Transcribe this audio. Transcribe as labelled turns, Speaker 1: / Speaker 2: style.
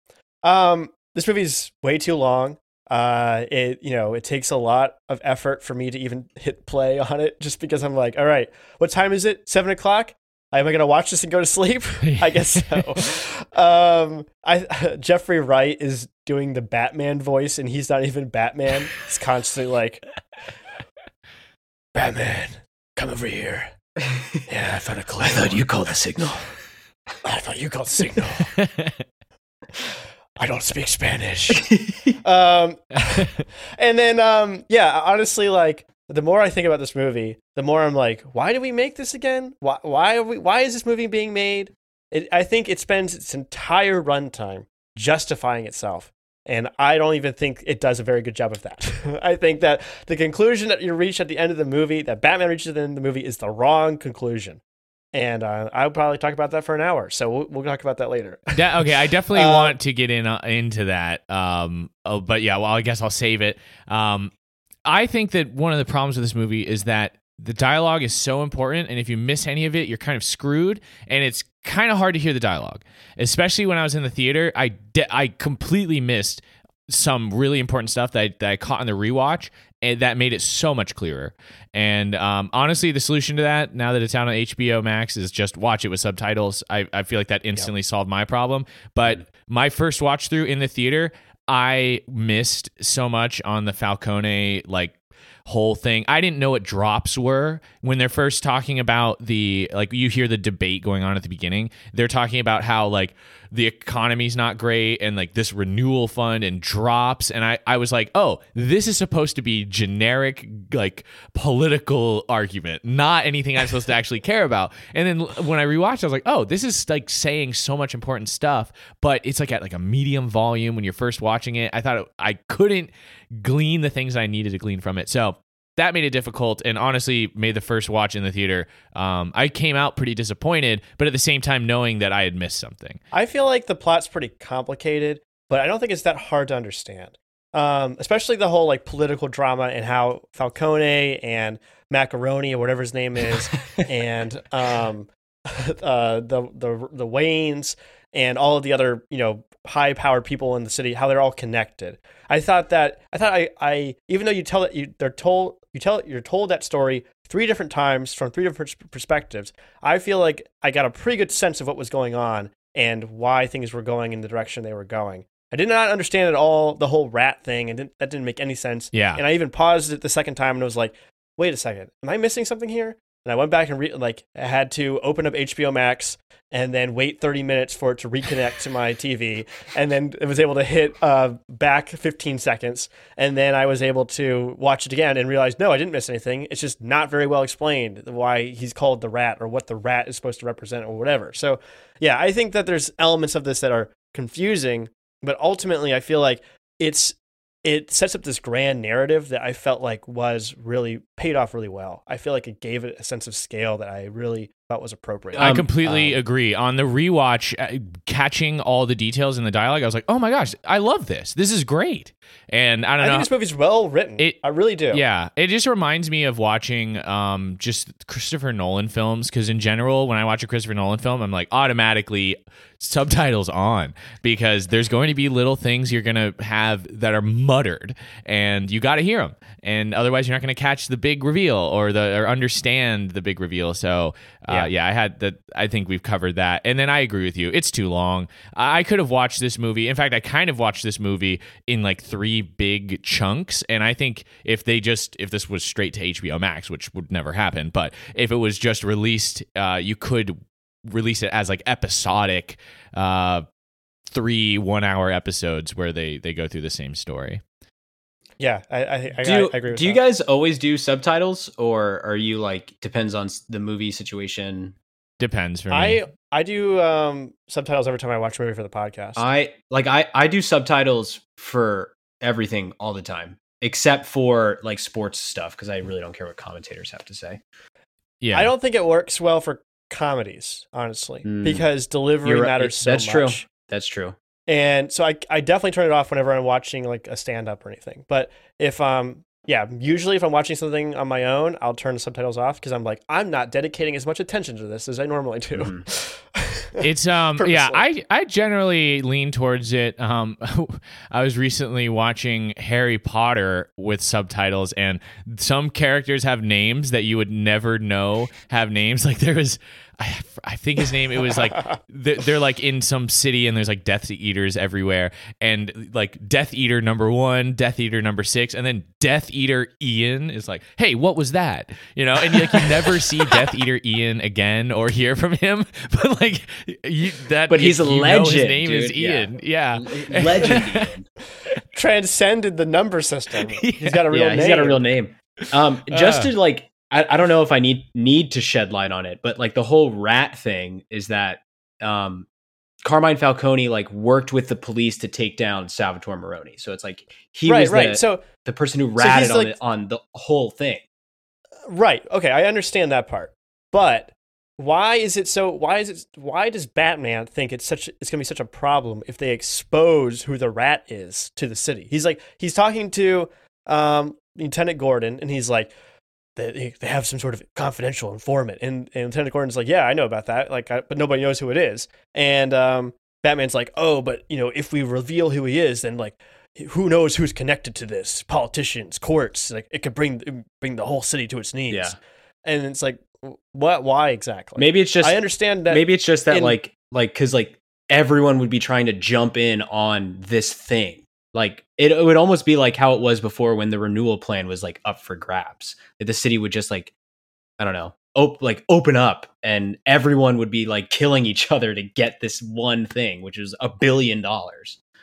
Speaker 1: Um, this movie's way too long. Uh, it you know it takes a lot of effort for me to even hit play on it, just because I'm like, all right, what time is it? Seven o'clock. Am I gonna watch this and go to sleep? I guess so. um, I Jeffrey Wright is doing the Batman voice, and he's not even Batman. He's constantly like, Batman, come over here. Yeah, I found a clue.
Speaker 2: I thought you called the signal.
Speaker 1: I thought you called signal. I don't speak Spanish. um, and then, um, yeah, honestly, like the more I think about this movie, the more I'm like, why do we make this again? Why, why are we? Why is this movie being made? It, I think it spends its entire runtime justifying itself, and I don't even think it does a very good job of that. I think that the conclusion that you reach at the end of the movie, that Batman reaches at the end of the movie, is the wrong conclusion. And uh, I'll probably talk about that for an hour, so we'll, we'll talk about that later.
Speaker 3: Okay, I definitely
Speaker 1: Uh,
Speaker 3: want to get in uh, into that. Um, oh, but yeah, well, I guess I'll save it. Um, I think that one of the problems with this movie is that the dialogue is so important, and if you miss any of it, you're kind of screwed, and it's kind of hard to hear the dialogue. Especially when I was in the theater, I de- I completely missed some really important stuff that I, that I caught in the rewatch, and that made it so much clearer. And um, honestly, the solution to that, now that it's out on HBO Max, is just watch it with subtitles. I, I feel like that instantly solved my problem. But my first watch through in the theater, I missed so much on the Falcone like whole thing. I didn't know what drops were when they're first talking about the like you hear the debate going on at the beginning. They're talking about how like the economy's not great and like this renewal fund and drops and I I was like, "Oh, this is supposed to be generic like political argument, not anything I'm supposed to actually care about." And then when I rewatched, I was like, "Oh, this is like saying so much important stuff, but it's like at like a medium volume when you're first watching it." I thought it, I couldn't glean the things I needed to glean from it. So, that made it difficult and honestly made the first watch in the theater um, i came out pretty disappointed but at the same time knowing that i had missed something
Speaker 1: I feel like the plot's pretty complicated, but I don't think it's that hard to understand. Um, especially the whole like political drama and how Falcone and Macaroni or whatever his name is, and um, uh, the the the Waynes and all of the other you know high powered people in the city, how they're all connected. I thought that I thought I, I even though you tell it you they're told you tell you're told that story three different times from three different perspectives. I feel like I got a pretty good sense of what was going on and why things were going in the direction they were going. I did not understand at all the whole rat thing, and didn't, that didn't make any sense.
Speaker 3: Yeah.
Speaker 1: And I even paused it the second time and I was like, "Wait a second, am I missing something here?" And I went back and re- like I had to open up HBO Max and then wait 30 minutes for it to reconnect to my TV, and then it was able to hit uh, back 15 seconds, and then I was able to watch it again and realize no, I didn't miss anything. It's just not very well explained why he's called the rat or what the rat is supposed to represent or whatever. So yeah, I think that there's elements of this that are confusing, but ultimately I feel like it's it sets up this grand narrative that I felt like was really paid off really well. I feel like it gave it a sense of scale that I really thought was appropriate.
Speaker 3: I
Speaker 2: Um,
Speaker 3: completely
Speaker 1: um,
Speaker 3: agree. On the rewatch, uh, catching all the details in the dialogue, I was like, "Oh my gosh, I love this. This is great." And I
Speaker 1: I
Speaker 3: don't
Speaker 1: think
Speaker 3: know.
Speaker 1: this movie's well written.
Speaker 3: It-
Speaker 1: I really do.
Speaker 3: Yeah, it just reminds me of watching um, just Christopher Nolan films because in general, when I watch a Christopher Nolan film, I'm like automatically subtitles on because there's going to be little things you're going to have that are muttered and you got to hear them and otherwise you're not going to catch the big reveal or the or understand the big reveal. So uh, yeah.
Speaker 2: Yeah.
Speaker 3: I had that. I think we've covered that. And then I agree with you. It's too long. I could have watched this movie. In fact, I kind of watched this movie in like three big chunks. And I think if they just if this was straight to HBO Max, which would never happen, but if it was just released, uh, you could release it as like episodic. Uh, three one hour episodes where they they go through the same story
Speaker 1: yeah. I, I, I,
Speaker 2: do you,
Speaker 1: I agree with
Speaker 2: do you
Speaker 1: that.
Speaker 2: guys always do subtitles or are you like depends on the movie situation
Speaker 3: depends for me
Speaker 1: I I do um, subtitles every time I watch a movie for the podcast.
Speaker 2: i like i i do subtitles for everything all the time except for like sports stuff because i really don't care what commentators have to say
Speaker 3: yeah
Speaker 1: I don't think it works well for comedies, honestly,
Speaker 2: Mm.
Speaker 1: because delivery
Speaker 2: right.
Speaker 1: matters so
Speaker 2: That's true. that's true
Speaker 1: And so I, I definitely turn it off whenever I'm watching like a stand up or anything. But if um yeah, usually if I'm watching something on my own, I'll turn the subtitles off because I'm like, I'm not dedicating as much attention to this as I normally do.
Speaker 2: Mhm.
Speaker 3: it's um yeah i i generally lean towards it um i was recently watching harry potter with subtitles and some characters have names that you would never know have names like there was I, I think his name it was like they're, they're like in some city and there's like death eaters everywhere and like death eater number one death eater number six and then death eater ian is like hey what was that you know and like you never see death eater ian again or hear from him but like you, that
Speaker 2: But he's a
Speaker 3: you know his name is
Speaker 2: dude. Yeah.
Speaker 3: ian yeah,
Speaker 2: Le- legend Ian.
Speaker 1: Transcended the number system. He's got a real
Speaker 2: yeah
Speaker 1: name.
Speaker 2: he's got a real name um just
Speaker 3: Uh.
Speaker 2: to like I, I don't know if i need need to shed light on it but like the whole rat thing is that um carmine falcone like worked with the police to take down salvatore maroni so it's like he
Speaker 1: right,
Speaker 2: was
Speaker 1: right.
Speaker 2: the,
Speaker 1: so
Speaker 2: the person who ratted on,
Speaker 1: like-
Speaker 2: the, on the whole thing
Speaker 1: Right. Okay, I understand that part. But why is it so why is it why does Batman think it's such it's going to be such a problem if they expose who the rat is to the city? He's like he's talking to um Lieutenant Gordon and he's like they, they have some sort of confidential informant and, and Lieutenant Gordon's like, "Yeah, I know about that." Like I, but nobody knows who it is. And um Batman's like, "Oh, but you know, if we reveal who he is, then like who knows who's connected to this? Politicians, courts. Like it could bring bring the whole city to its knees.
Speaker 2: Yeah.
Speaker 1: And it's like, what? Why exactly?
Speaker 2: maybe it's just
Speaker 1: I understand that.
Speaker 2: maybe it's just that
Speaker 1: in-
Speaker 2: like like because like everyone would be trying to jump in on this thing like it, it would almost be like how it was before when the renewal plan was like up for grabs the city would just like i don't know op- like open up and everyone would be like killing each other to get this one thing which is a billion dollars